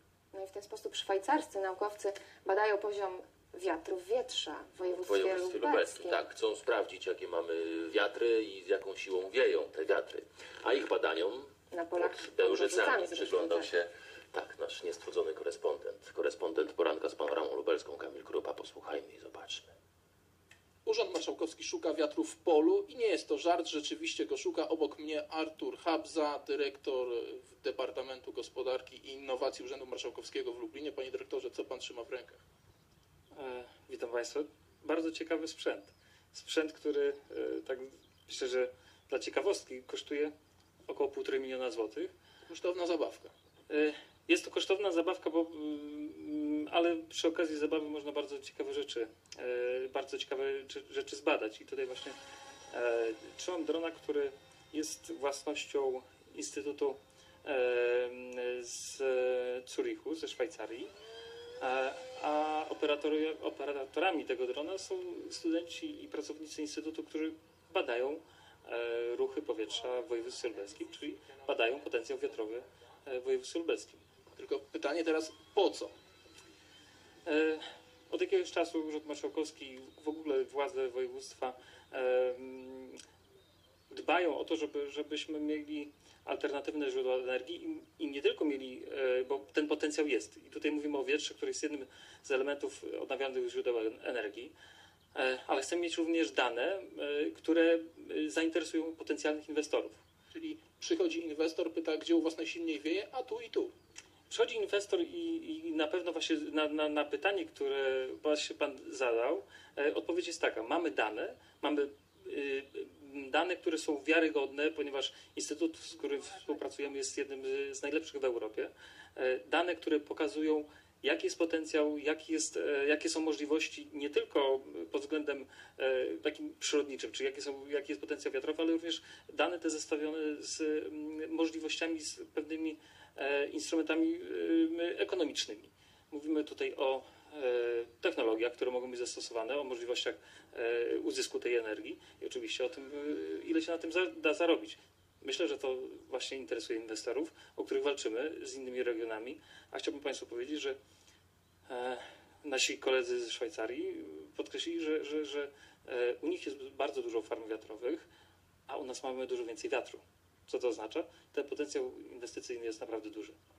No i w ten sposób szwajcarscy naukowcy badają poziom wiatru w wietrza w W województwie, województwie lubelskim. Tak, chcą sprawdzić, jakie mamy wiatry i z jaką siłą wieją te wiatry. A ich badaniom Na polach pod Bełżycami przyglądał się tak, nasz niestrudzony korespondent. Korespondent poranka z panoramą lubelską Kamil Krupa. Posłuchajmy i zobaczmy. Urząd Marszałkowski szuka wiatru w polu i nie jest to żart, rzeczywiście go szuka. Obok mnie Artur Habza, dyrektor Departamentu Gospodarki i Innowacji Urzędu Marszałkowskiego w Lublinie. Panie dyrektorze, co pan trzyma w rękach? E, Witam Państwa. Bardzo ciekawy sprzęt. Sprzęt, który e, tak myślę, że dla ciekawostki kosztuje około 1,5 miliona złotych. Kosztowna zabawka. E, Jest to kosztowna zabawka, bo, mm, ale przy okazji zabawy można bardzo ciekawe rzeczy, e, bardzo ciekawe czy- rzeczy zbadać. I tutaj właśnie e, trzymam drona, który jest własnością Instytutu e, z Zurichu, ze Szwajcarii. A, operatorami tego drona są studenci i pracownicy Instytutu, którzy badają ruchy powietrza w województwie lubelskim, czyli badają potencjał wiatrowy w województwie lubelskim. Tylko pytanie teraz, po co? E, Od jakiegoś czasu Urząd Marszałkowski i w ogóle władze województwa dbają o to, żeby, żebyśmy mieli alternatywne źródła energii i, nie tylko mieli, e, bo ten potencjał jest. I tutaj mówimy o wietrze, który jest jednym z elementów odnawialnych źródeł en- energii, e, ale chcemy mieć również dane, które zainteresują potencjalnych inwestorów. Czyli przychodzi inwestor, pyta, gdzie u was najsilniej wieje, a tu i tu. Przychodzi inwestor i, i na pewno właśnie na, na, na pytanie, które właśnie Pan zadał, e, odpowiedź jest taka. Mamy dane, mamy y, dane, które są wiarygodne, ponieważ Instytut, z którym współpracujemy, jest jednym z- z najlepszych w Europie. E, dane, które pokazują, jaki jest potencjał, jaki jest, e, jakie są możliwości, nie tylko pod względem e, takim przyrodniczym, czyli jakie są, jaki jest potencjał wiatrowy, ale również dane te zestawione z mm, możliwościami, z pewnymi e, instrumentami ekonomicznymi. Mówimy tutaj o technologiach, które mogą być zastosowane, o możliwościach uzysku tej energii i oczywiście o tym, ile się na tym da zarobić. Myślę, że to właśnie interesuje inwestorów, o których walczymy z innymi regionami, a chciałbym Państwu powiedzieć, że e, nasi koledzy ze Szwajcarii podkreślili, że, że, że e, u nich jest bardzo dużo farm wiatrowych, a u nas mamy dużo więcej wiatru. Co to oznacza? Ten potencjał inwestycyjny jest naprawdę duży.